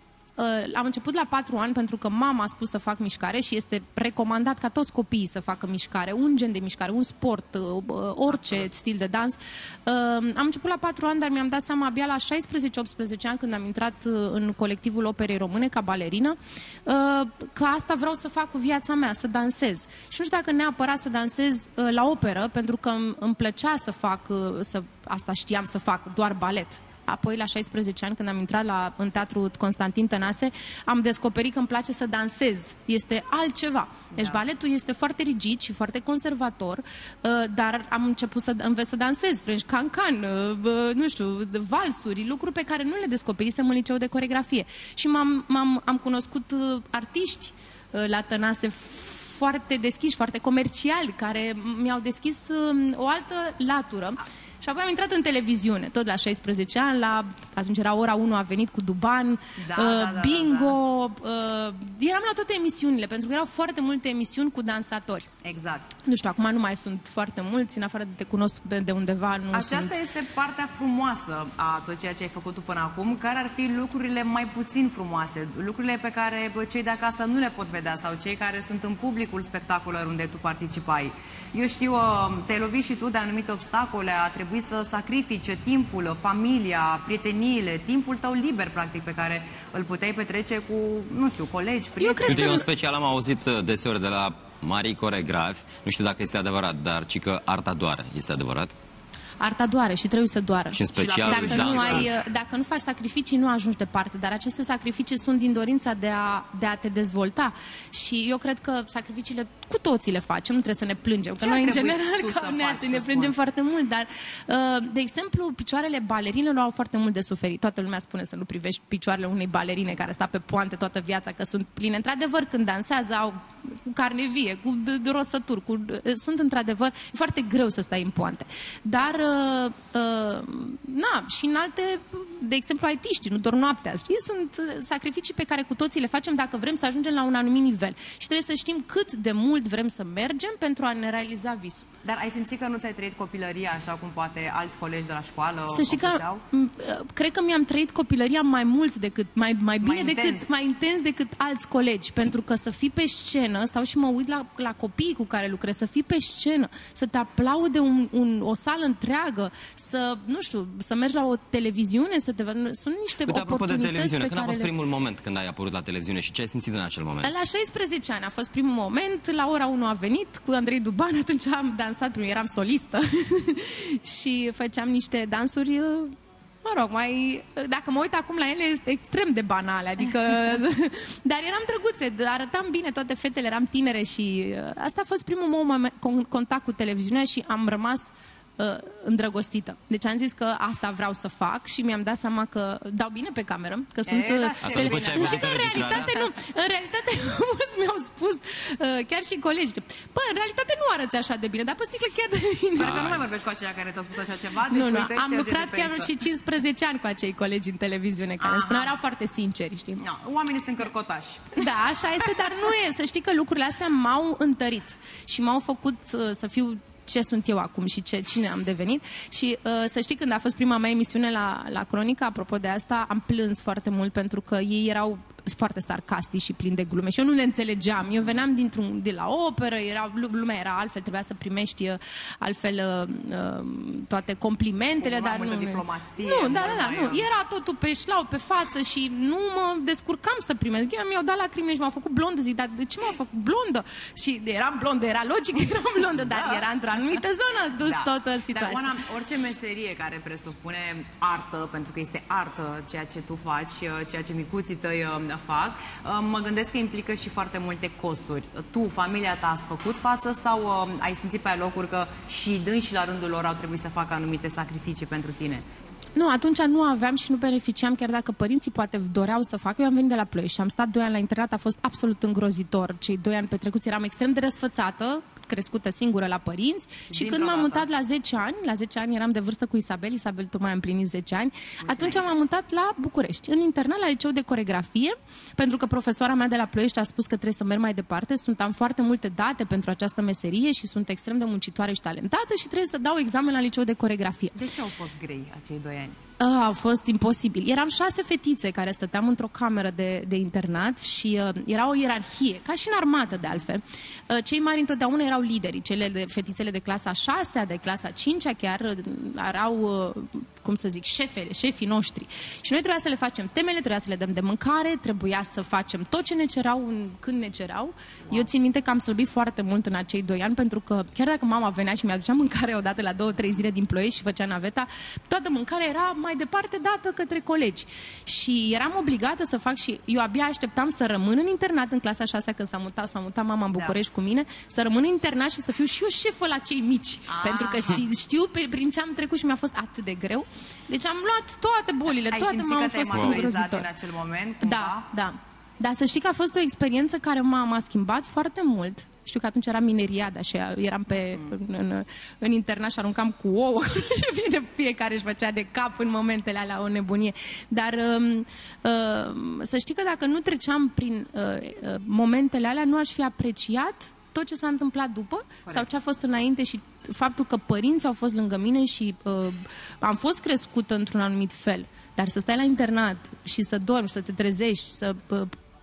am început la patru ani pentru că mama a spus să fac mișcare și este recomandat ca toți copiii să facă mișcare, un gen de mișcare, un sport, uh, uh, orice stil de dans. Uh, Am început la patru ani, dar mi-am dat seama abia la 16-18 ani când am intrat uh, în colectivul operei române ca balerină uh, că asta vreau să fac cu viața mea, să dansez. Și nu știu dacă neapărat să dansez uh, la operă, pentru că îmi- îmi plăcea să fac, uh, să, asta știam să fac, doar balet. Apoi la 16 ani, când am intrat la, în teatru Constantin Tănase, am descoperit că îmi place să dansez. Este altceva. Deci da. baletul este foarte rigid și foarte conservator, uh, dar am început să înveț să dansez, French cancan, uh, nu știu, valsuri, lucruri pe care nu le descoperisem în liceu de coregrafie. Și m-am, m-am, am cunoscut uh, artiști la Tănase foarte deschiși, foarte comerciali, care mi-au deschis um, o altă latură. Și apoi am intrat în televiziune, tot la 16 ani, la, atunci era ora 1, a venit cu Duban, da, uh, da, da, bingo, da, da. Uh, eram la toate emisiunile, pentru că erau foarte multe emisiuni cu dansatori. Exact. Nu știu, acum nu mai sunt foarte mulți, în afară de te cunosc de undeva, nu Aceasta sunt... este partea frumoasă a tot ceea ce ai făcut tu până acum. Care ar fi lucrurile mai puțin frumoase? Lucrurile pe care cei de acasă nu le pot vedea sau cei care sunt în publicul spectacolelor unde tu participai. Eu știu, uh, te-ai lovit și tu de anumite obstacole, a trebuit să sacrifice timpul, familia, prieteniile, timpul tău liber, practic, pe care îl puteai petrece cu, nu știu, colegi, prieteni. Eu cred că... Eu în special am auzit uh, deseori de la marii coregrafi, nu știu dacă este adevărat, dar ci că arta doare. Este adevărat? Arta doare și trebuie să doară. Și în special și dacă, nu ai, dacă nu faci sacrificii, nu ajungi departe. Dar aceste sacrificii sunt din dorința de a, de a te dezvolta. Și eu cred că sacrificiile cu toții le facem, nu trebuie să ne plângem. Că noi, în general, ca neații, ne plângem spun. foarte mult. Dar, uh, de exemplu, picioarele balerinelor au foarte mult de suferit. Toată lumea spune să nu privești picioarele unei balerine care sta pe poante toată viața, că sunt pline. Într-adevăr, când dansează, au cu carne vie, cu rosături, cu, sunt într-adevăr, e foarte greu să stai în poante. Dar, uh, uh, na, și în alte, de exemplu, aitiști, nu doar noaptea, știi? Sunt uh, sacrificii pe care cu toții le facem dacă vrem să ajungem la un anumit nivel. Și trebuie să știm cât de mult vrem să mergem pentru a ne realiza visul. Dar ai simțit că nu ți-ai trăit copilăria așa cum poate alți colegi de la școală Să știi că, cred că mi-am trăit copilăria mai mult decât, mai, mai bine mai decât, intens. mai intens decât alți colegi. Pentru că să fii pe scenă, stau și mă uit la, la copiii cu care lucrez, să fii pe scenă, să te aplaude un, un, o sală întreagă, să, nu știu, să mergi la o televiziune, să te... Sunt niște Uite, oportunități de televiziune, când a fost le... primul moment când ai apărut la televiziune și ce ai simțit în acel moment? La 16 ani a fost primul moment, la ora 1 a venit cu Andrei Duban, atunci am dansat, primul, eram solistă. Și făceam niște dansuri mă rog, mai, dacă mă uit acum la ele, este extrem de banale, adică, dar eram drăguțe, arătam bine toate fetele, eram tinere și uh, asta a fost primul meu moment, contact cu televiziunea și am rămas uh, îndrăgostită. Deci am zis că asta vreau să fac și mi-am dat seama că dau bine pe cameră, că e, sunt... Da, asta uh, și, și că în realitate nu. În realitate mulți mi-au spus, uh, chiar și colegi, bă, în realitate nu arăți așa de bine, dar pe sticlă chiar de bine. Sper că nu mai vorbești cu aceia care ți-au spus așa ceva. Deci nu, nu, am lucrat chiar și 15 ani cu acei colegi în televiziune care îmi spuneau, erau foarte sinceri, știi? No, oamenii sunt cărcotași. Da, așa este, dar nu e. Să știi că lucrurile astea m-au întărit și m-au făcut uh, să fiu ce sunt eu acum și ce, cine am devenit. Și uh, să știi, când a fost prima mea emisiune la, la Cronica, apropo de asta, am plâns foarte mult pentru că ei erau foarte sarcastici și plini de glume și eu nu le înțelegeam. Eu veneam dintr-un, de la operă, era, lumea era altfel, trebuia să primești uh, altfel uh, uh, toate complimentele, dar nu... diplomație. Nu, da, da, da, nu. Era totul pe șlau, pe față și nu mă descurcam să primesc. Chiar mi-au dat lacrimi și m-au făcut blondă. Zic, dar de ce m-au făcut blondă? Și eram blondă, era logic că eram blondă, dar da. era într-o anumită zonă dus da. toată situația. Dar, Oana, orice meserie care presupune artă, pentru că este artă ceea ce tu faci, ceea ce micuții tăi fac, uh, mă gândesc că implică și foarte multe costuri. Tu, familia ta, ați făcut față sau uh, ai simțit pe locuri că și dânsi la rândul lor au trebuit să facă anumite sacrificii pentru tine? Nu, atunci nu aveam și nu beneficiam, chiar dacă părinții poate doreau să facă. Eu am venit de la Ploiești și am stat doi ani la internat, a fost absolut îngrozitor. Cei doi ani petrecuți eram extrem de răsfățată, crescută singură la părinți și când m-am mutat la 10 ani, la 10 ani eram de vârstă cu Isabel, Isabel tocmai am împlinit 10 ani, atunci m-am mutat la București, în internat la liceu de coregrafie, pentru că profesoara mea de la Ploiești a spus că trebuie să merg mai departe, sunt am foarte multe date pentru această meserie și sunt extrem de muncitoare și talentată și trebuie să dau examen la liceu de coregrafie. De ce au fost grei acei doi ani? A, a fost imposibil. Eram șase fetițe care stăteam într-o cameră de, de internat și uh, era o ierarhie, ca și în armată de altfel. Uh, cei mari întotdeauna erau lideri, cele de fetițele de clasa 6 de clasa 5 chiar uh, erau uh, cum să zic, șefele, șefii noștri. Și noi trebuia să le facem temele, trebuia să le dăm de mâncare, trebuia să facem tot ce ne cerau în, când ne cerau. Wow. Eu țin minte că am slăbit foarte mult în acei doi ani, pentru că chiar dacă mama venea și mi-aducea mâncare odată la două, trei zile din ploiești și făcea naveta, toată mâncarea era mai departe dată către colegi. Și eram obligată să fac și eu abia așteptam să rămân în internat în clasa 6 când s-a mutat, s-a mutat mama în da. București da. cu mine, să rămân în internat și să fiu și eu șefă la cei mici. Ah. Pentru că știu pe, prin ce am trecut și mi-a fost atât de greu. Deci am luat toate bolile, Ai toate m-au fost îngrozitor. în acel moment? Cumva? Da, da. Dar să știi că a fost o experiență care m-a, schimbat foarte mult. Știu că atunci era mineriada și eram pe, în, în, în internat și aruncam cu ouă și vine fiecare își făcea de cap în momentele alea o nebunie. Dar uh, uh, să știi că dacă nu treceam prin uh, uh, momentele alea, nu aș fi apreciat tot ce s-a întâmplat după Corect. sau ce a fost înainte și faptul că părinții au fost lângă mine și uh, am fost crescută într-un anumit fel. Dar să stai la internat și să dormi, să te trezești, să uh,